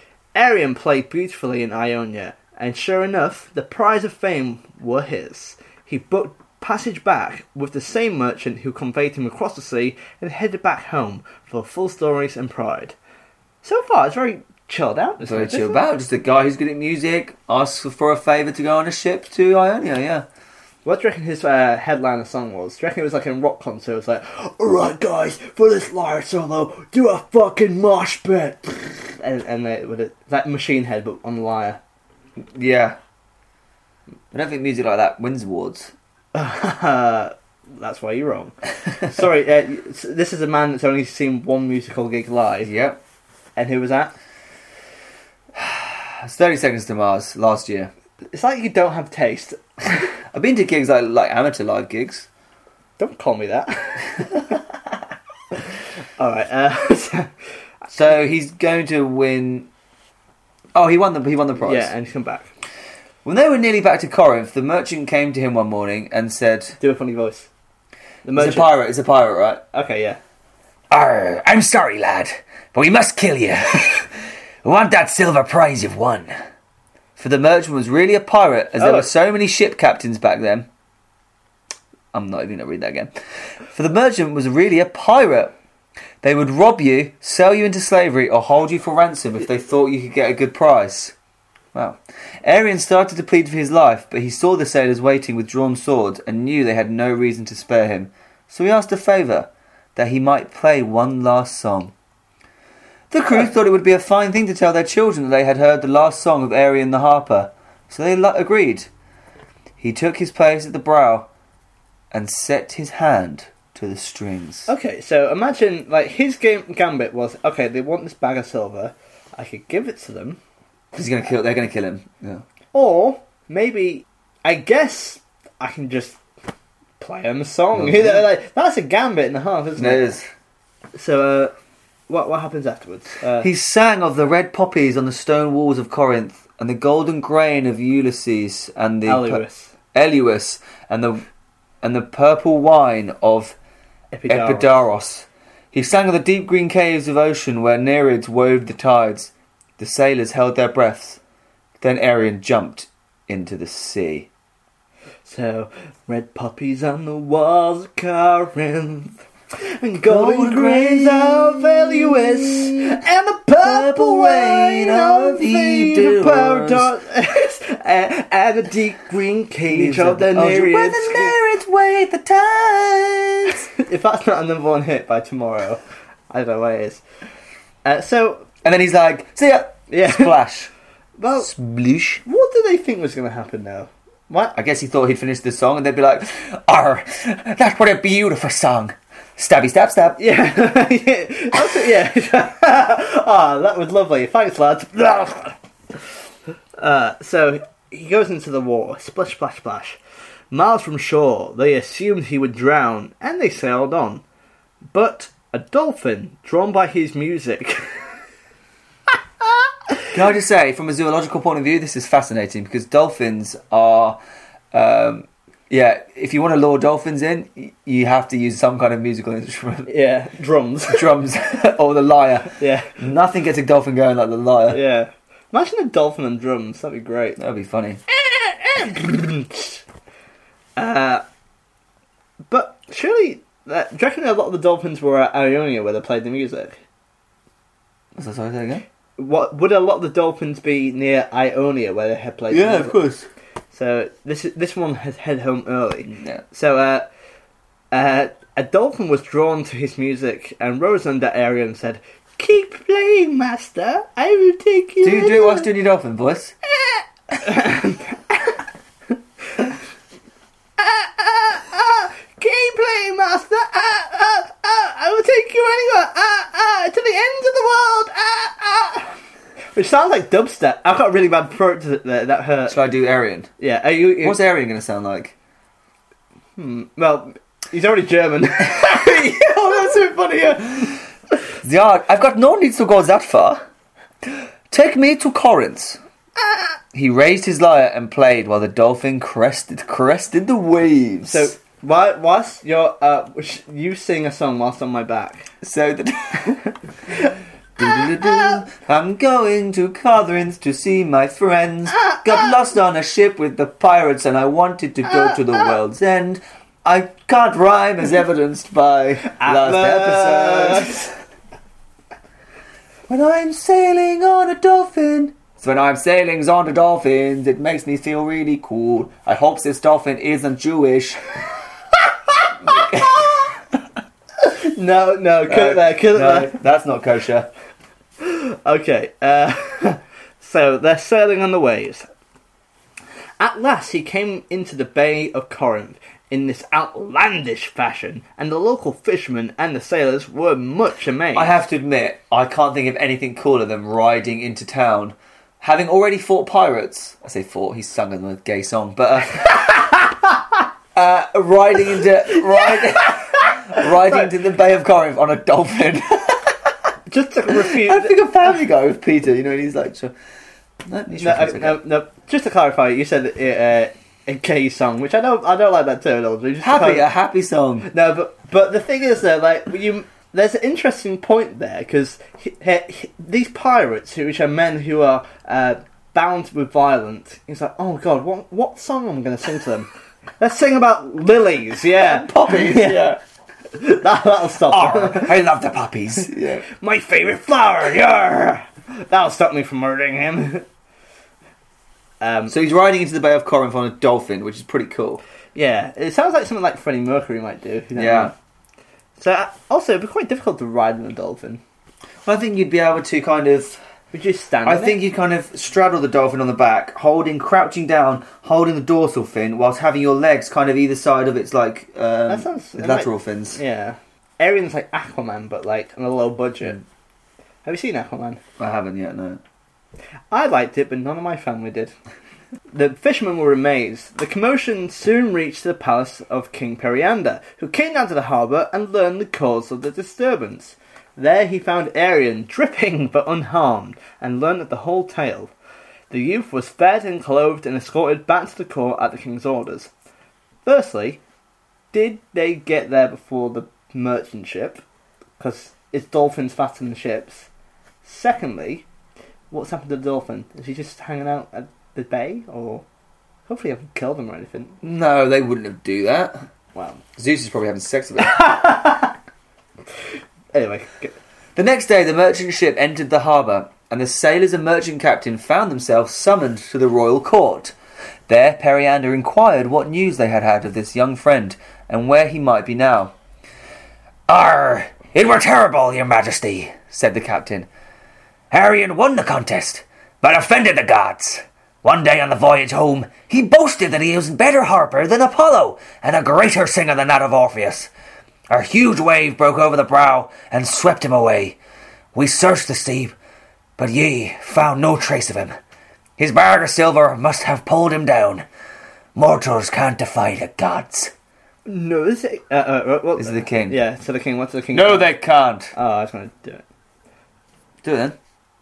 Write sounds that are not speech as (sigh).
Arian played beautifully in Ionia, and sure enough, the prize of fame were his. He booked passage back with the same merchant who conveyed him across the sea and headed back home for full stories and pride. So far, it's very chilled out. So isn't it's it? about just a guy who's good at music, asks for a favour to go on a ship to Ionia, yeah. What do you reckon his uh, headliner song was? Do you reckon it was like a rock concert? It was like, alright guys, for this lyre solo, do a fucking mosh pit! (laughs) And, and they, with it, that machine head, but on the lyre. Yeah. I don't think music like that wins awards. (laughs) That's why you're wrong. Sorry, uh, this is a man that's only seen one musical gig live. Yep. And who was that? It's 30 Seconds to Mars last year. It's like you don't have taste. I've been to gigs like, like amateur live gigs. Don't call me that. (laughs) Alright, uh, (laughs) so- So he's going to win. Oh, he won the he won the prize. yeah, and come back. When they were nearly back to Corinth, the merchant came to him one morning and said, Do a funny voice. The "It's a merchant. pirate. It's a pirate, right?" Okay, yeah. Arr, I'm sorry, lad, but we must kill you. (laughs) we want that silver prize you've won. For the merchant was really a pirate, as there Oh. were so many ship captains back then. I'm not even going to read that again. For the merchant was really a pirate. They would rob you, sell you into slavery, or hold you for ransom if they thought you could get a good price. Wow. Arian started to plead for his life, but he saw the sailors waiting with drawn swords and knew they had no reason to spare him. So he asked a favour that he might play one last song. The crew thought it would be a fine thing to tell their children that they had heard the last song of Arian the harper, so they lo- agreed. He took his place at the brow and set his hand to the strings. Okay, so imagine like his game gambit was okay. They want this bag of silver. I could give it to them, He's gonna kill. They're gonna kill him. Yeah. or maybe I guess I can just play him a song. (laughs) You know, like, that's a gambit and a half, isn't There it? Mm-hmm. it is. So, uh, what what happens afterwards? Uh, He sang of the red poppies on the stone walls of Corinth, and the golden grain of Ulysses, and the Aluis, Eleusis, and the and the purple wine of Epidaurus. Epidaurus. He sang of the deep green caves of ocean where Nereids wove the tides. The sailors held their breaths. Then Arian jumped into the sea. So, red poppies on the walls of Corinth, and golden Golden grains of Eluus, and the purple Purple wine wine of of Epidaurus. Epidaurus, and (laughs) and the deep green cage Leaves of the ocean Where Nereids. the Nereids wave the tides. (laughs) if that's not a number one hit by tomorrow, I don't know what it is. Uh, so, and then he's like, see ya. Yeah. Splash. well, Sploosh. what do they think was going to happen now? What? I guess he thought he'd finished the song and they'd be like, Arr, that what a beautiful song. Stabby stab stab. Yeah, (laughs) yeah. That's it, yeah. (laughs) Ah, that was lovely. Thanks, lads. uh, so he goes into the water. Splash, splash, splash. Miles from shore, they assumed he would drown, and they sailed on. But a dolphin, drawn by his music, (laughs) Can I just say, from a zoological point of view, this is fascinating because dolphins are, um, yeah, if you want to lure dolphins in, y- you have to use some kind of musical instrument, (laughs) yeah, drums, (laughs) drums (laughs) or the lyre. yeah, Nothing gets a dolphin going like the (laughs) lyre. yeah. Imagine a dolphin and drums. That'd be great. That'd be funny. Uh, but surely, that, do you reckon a lot of the dolphins were at Ionia where they played the music? Was that sorry, say that again? What would a lot of the dolphins be near Ionia where they had played? the music? course. So this is- this one has head home early. Yeah. So uh, uh, a dolphin was drawn to his music, and rose under Arian and said, "Keep playing, master. I will take you." Do you do it anywhere." whilst doing your dolphin voice? Ah, ah, keep playing, master. Ah, ah, Uh, ah, I will take you anywhere. Ah, ah, to the ends of the world. Ah, ah. Which sounds like dubstep. I've got a really bad throat to- there. That hurt. Shall I do Aryan? Yeah. Are you, you- What's Aryan going to sound like? Well, he's already German. (laughs) oh, that's so funny. Yeah. Ziad, I've got no need to go that far. Take me to Corinth. He raised his lyre and played while the dolphin crested crested the waves. So, why, whilst you're, uh, sh- you sing a song whilst on my back. so the (laughs) Doo-doo-doo-doo. I'm going to Corinth to see my friends. Got lost on a ship with the pirates and I wanted to go to the world's end. I can't rhyme as evidenced by last episode. When I'm sailing on a dolphin. So when I'm sailing on the dolphins, it makes me feel really cool. I hope this dolphin isn't Jewish. No, no, cut it there, cut it Uh, No, there. that's not kosher. Okay, uh, (laughs) so they're sailing on the waves. At last, he came into the Bay of Corinth in this outlandish fashion, and the local fishermen and the sailors were much amazed. I have to admit, I can't think of anything cooler than riding into town. Having already fought pirates, I say fought, he's sung them a gay song, but uh, (laughs) uh, riding into riding, (laughs) riding into the Bay of Corinth on a dolphin. (laughs) Just to I refute. think of Family Guy with Peter, you know, and he's like, sure. No, he's No, uh, referencing no, no, just to clarify, you said uh, a gay song, which I don't, I don't like that terminology. Just to Happy, clar- a (laughs) happy song. No, but but the thing is though, like you, there's an interesting point there because these pirates, who- which are men who are uh, bound with violence, it's like, oh god, what what song am I going to sing to them? (laughs) Let's sing about lilies, (laughs) yeah, Poppies, yeah. (laughs) that, that'll stop. them. Arr, I love the puppies. (laughs) Yeah. My favorite flower, yeah, (laughs) that'll stop me from murdering him. (laughs) um, So he's riding into the Bay of Corinth on a dolphin, which is pretty cool. yeah, it sounds like something like Freddie Mercury might do. you know? Yeah. So uh, also, it'd be quite difficult to ride on a dolphin. I think you'd be able to kind of. Would you stand? I on it? think you'd kind of straddle the dolphin on the back, holding, crouching down, holding the dorsal fin, whilst having your legs kind of either side of its like um, That sounds- that lateral might- fins. Yeah. Arian's like Aquaman, but like on a low budget. Have you seen Aquaman? I haven't yet, no. I liked it, but none of my family did. the fishermen were amazed. The commotion soon reached the palace of King Periander, who came down to the harbour and learned the cause of the disturbance. There he found Arian dripping but unharmed, and learned the whole tale. The youth was fed and clothed and escorted back to the court at the king's orders. Firstly, did they get there before the merchant ship? Because it's dolphins faster than ships. Secondly, what's happened to the dolphin? Is he just hanging out at the bay, or hopefully I haven't killed him or anything? No, they wouldn't have do that. Wow. Zeus is probably having sex with it. Anyway, g- (laughs) The next day, the merchant ship entered the harbour, and the sailors and merchant captain found themselves summoned to the royal court. There, Periander inquired what news they had had of this young friend, and where he might be now. Arr! It were terrible, your majesty, said the captain. Arian won the contest, but offended the gods. One day on the voyage home, he boasted that he was a better harper than Apollo and a greater singer than that of Orpheus. A huge wave broke over the brow and swept him away. We searched the sea, but ye found no trace of him. His bag of silver must have pulled him down. Mortals can't defy the gods. no, is it? Uh, uh, what, Is it the king? Yeah, to the king. What's the king? they can't. Oh, I was gonna do it. Do it then.